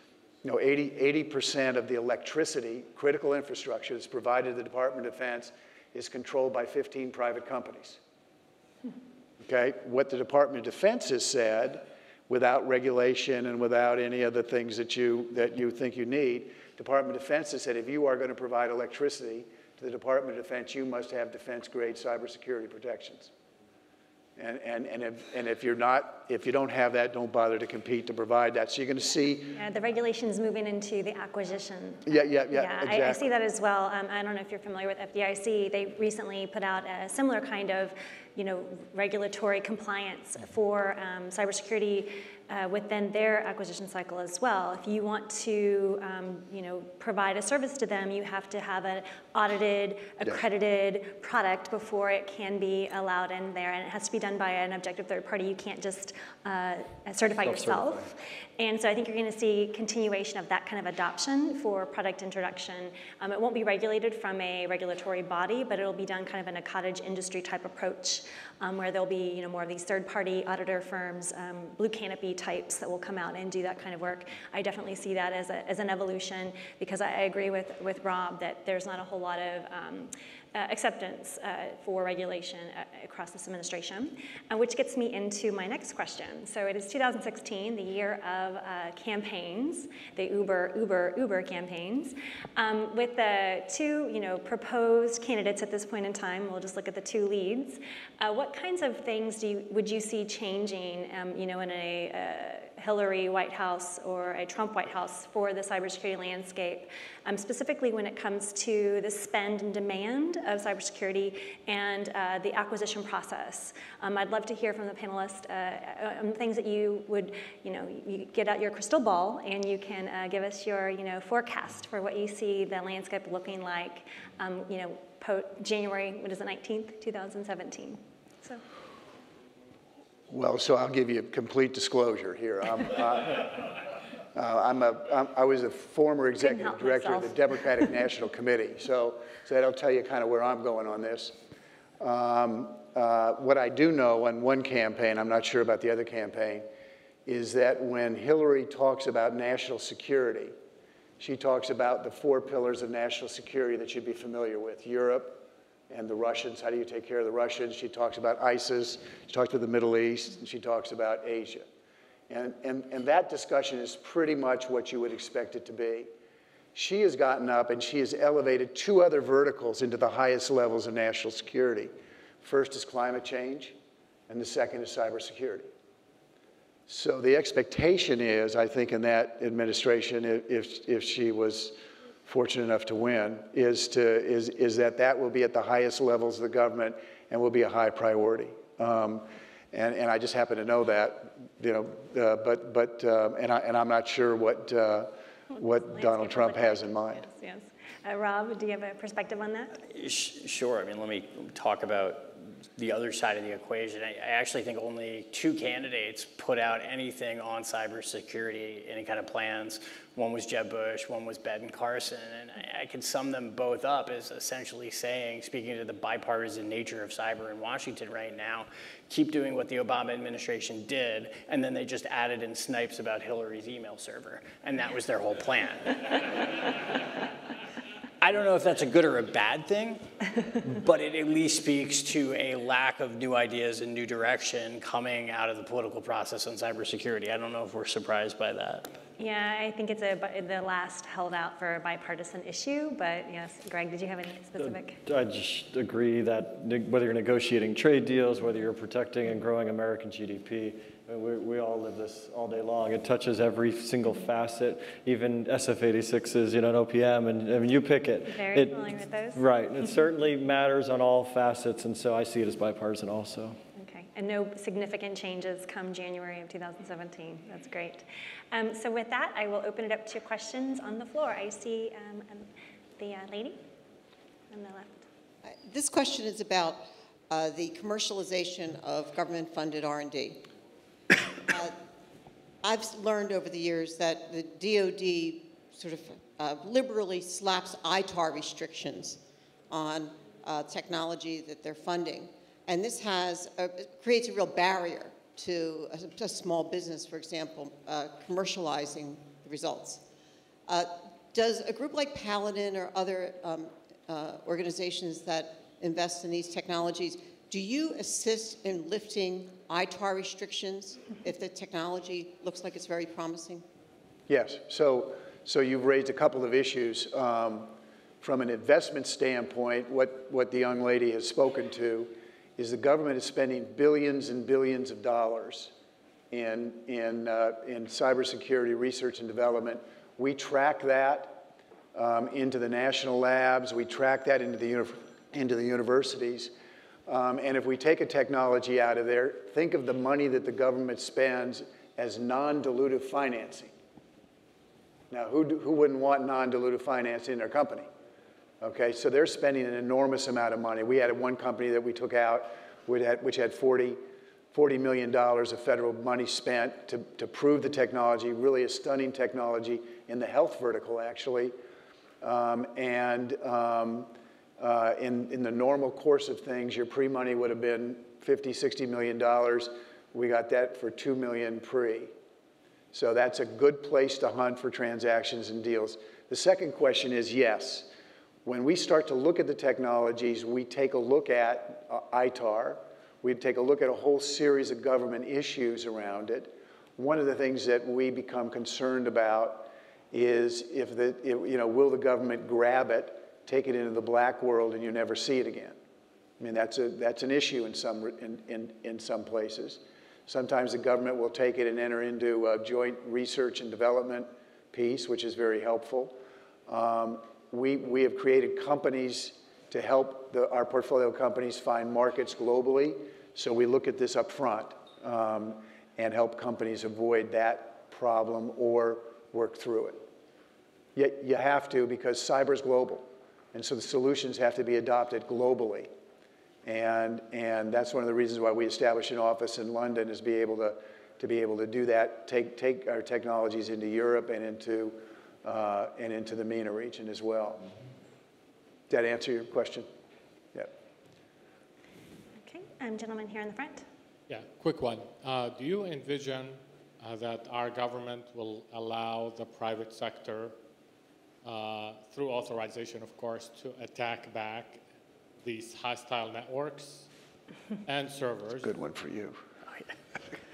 you know, 80, 80% of the electricity, critical infrastructure that's provided to the Department of Defense is controlled by 15 private companies. Okay, what the Department of Defense has said, without regulation and without any of the things that you, that you think you need, Department of Defense has said if you are going to provide electricity to the Department of Defense, you must have defense-grade cybersecurity protections. And, and, and, if, and if you're not, if you don't have that, don't bother to compete to provide that. So you're going to see, Yeah, the regulations moving into the acquisition. yeah, yeah, yeah, Yeah, exactly. I, I see that as well. Um, I don't know if you're familiar with FDIC. They recently put out a similar kind of, you know, regulatory compliance for um, cybersecurity uh, within their acquisition cycle as well. If you want to, um, you know, provide a service to them, you have to have an audited, accredited product before it can be allowed in there, and it has to be done by an objective third party. You can't just uh, certify yourself. And so I think you're going to see continuation of that kind of adoption for product introduction. Um, it won't be regulated from a regulatory body, but it'll be done kind of in a cottage industry type approach, um, where there'll be you know more of these third-party auditor firms, um, blue canopy types that will come out and do that kind of work. I definitely see that as, a, as an evolution because I, I agree with with Rob that there's not a whole lot of um, uh, acceptance uh, for regulation uh, across this administration, uh, which gets me into my next question. So it is 2016, the year of uh, campaigns, the Uber, Uber, Uber campaigns, um, with the two, you know, proposed candidates at this point in time. We'll just look at the two leads. What kinds of things do you, would you see changing, um, you know, in a Hillary White House or a Trump White House for the cybersecurity landscape, um, specifically when it comes to the spend and demand of cybersecurity and uh, the acquisition process. Um, I'd love to hear from the panelists uh, um, things that you would, you know, you get out your crystal ball and you can uh, give us your, you know, forecast for what you see the landscape looking like, um, you know, January, what is it, 19th, 2017. So. Well, so I'll give you a complete disclosure here. I'm, uh, uh, I'm a, I'm, I was a former executive director of the Democratic National Committee, so, so that'll tell you kind of where I'm going on this. Um, uh, what I do know on one campaign, I'm not sure about the other campaign, is that when Hillary talks about national security, she talks about the four pillars of national security that you'd be familiar with Europe, and the Russians. How do you take care of the Russians? She talks about ISIS. She talks about the Middle East. And she talks about Asia. And, and, and that discussion is pretty much what you would expect it to be. She has gotten up and she has elevated two other verticals into the highest levels of national security. First is climate change, and the second is cybersecurity. So the expectation is, I think, in that administration, if, if she was fortunate enough to win, is, to, is, is that that will be at the highest levels of the government and will be a high priority. Um, and, and I just happen to know that, you know, uh, but, but uh, and, I, and I'm not sure what, uh, what Donald Trump has in mind. Yes, yes. Uh, Rob, do you have a perspective on that? Sure. I mean, let me talk about the other side of the equation. I, I, actually think only two candidates put out anything on cybersecurity, any kind of plans. One was Jeb Bush, one was Ben Carson, and I, I can sum them both up as essentially saying, speaking to the bipartisan nature of cyber in Washington right now, keep doing what the Obama administration did, and then they just added in snipes about Hillary's email server, and that was their whole plan. I don't know if that's a good or a bad thing, but it at least speaks to a lack of new ideas and new direction coming out of the political process on cybersecurity. I don't know if we're surprised by that. Yeah, I think it's a, the last held out for a bipartisan issue, but yes, Greg, did you have any specific? Uh, I just agree that whether you're negotiating trade deals, whether you're protecting and growing American GDP, we, we all live this all day long. It touches every single facet, even SF-86s, you know, an OPM, and I mean, you pick it. Very it, familiar with those. Right. It certainly matters on all facets, and so I see it as bipartisan also. Okay. And no significant changes come January of 2017. That's great. Um, so with that, I will open it up to questions on the floor. I see um, um, the uh, lady on the left. Uh, this question is about uh, the commercialization of government-funded R&D. Uh, I've learned over the years that the DoD sort of uh, liberally slaps ITAR restrictions on uh, technology that they're funding. And this has, a, creates a real barrier to a, a small business, for example, uh, commercializing the results. Uh, does a group like Paladin or other um, uh, organizations that invest in these technologies, do you assist in lifting ITAR restrictions if the technology looks like it's very promising? Yes. So, so you've raised a couple of issues. Um, from an investment standpoint, what, what the young lady has spoken to is the government is spending billions and billions of dollars in, in, uh, in cybersecurity research and development. We track that um, into the national labs. We track that into the, into the universities. Um, and if we take a technology out of there, think of the money that the government spends as non-dilutive financing. Now, who, do, who wouldn't want non-dilutive financing in their company? Okay, so they're spending an enormous amount of money. We had one company that we took out which had, which 40, $40 million of federal money spent to, to prove the technology, really a stunning technology in the health vertical, actually. Um, and um, uh, in, in the normal course of things, your pre-money would have been 50, 60 million dollars. We got that for 2 million pre. So that's a good place to hunt for transactions and deals. The second question is yes. When we start to look at the technologies, we take a look at uh, ITAR, we take a look at a whole series of government issues around it. One of the things that we become concerned about is if the, if, you know, will the government grab it, take it into the black world, and you never see it again? I mean, that's, a, that's an issue in some, in, in, in some places. Sometimes the government will take it and enter into a joint research and development piece, which is very helpful. Um, we, we have created companies to help the, our portfolio companies find markets globally. So we look at this up front um, and help companies avoid that problem or work through it. Yet you have to because cyber is global. And so the solutions have to be adopted globally. And, and that's one of the reasons why we established an office in London is be able to, to be able to do that, take, take our technologies into Europe and into, uh, and into the MENA region as well. Did that answer your question? Yeah. Okay, um, gentleman here in the front. Yeah, quick one. Uh, do you envision uh, that our government will allow the private sector, uh, through authorization, of course, to attack back these hostile networks and servers Good one for you.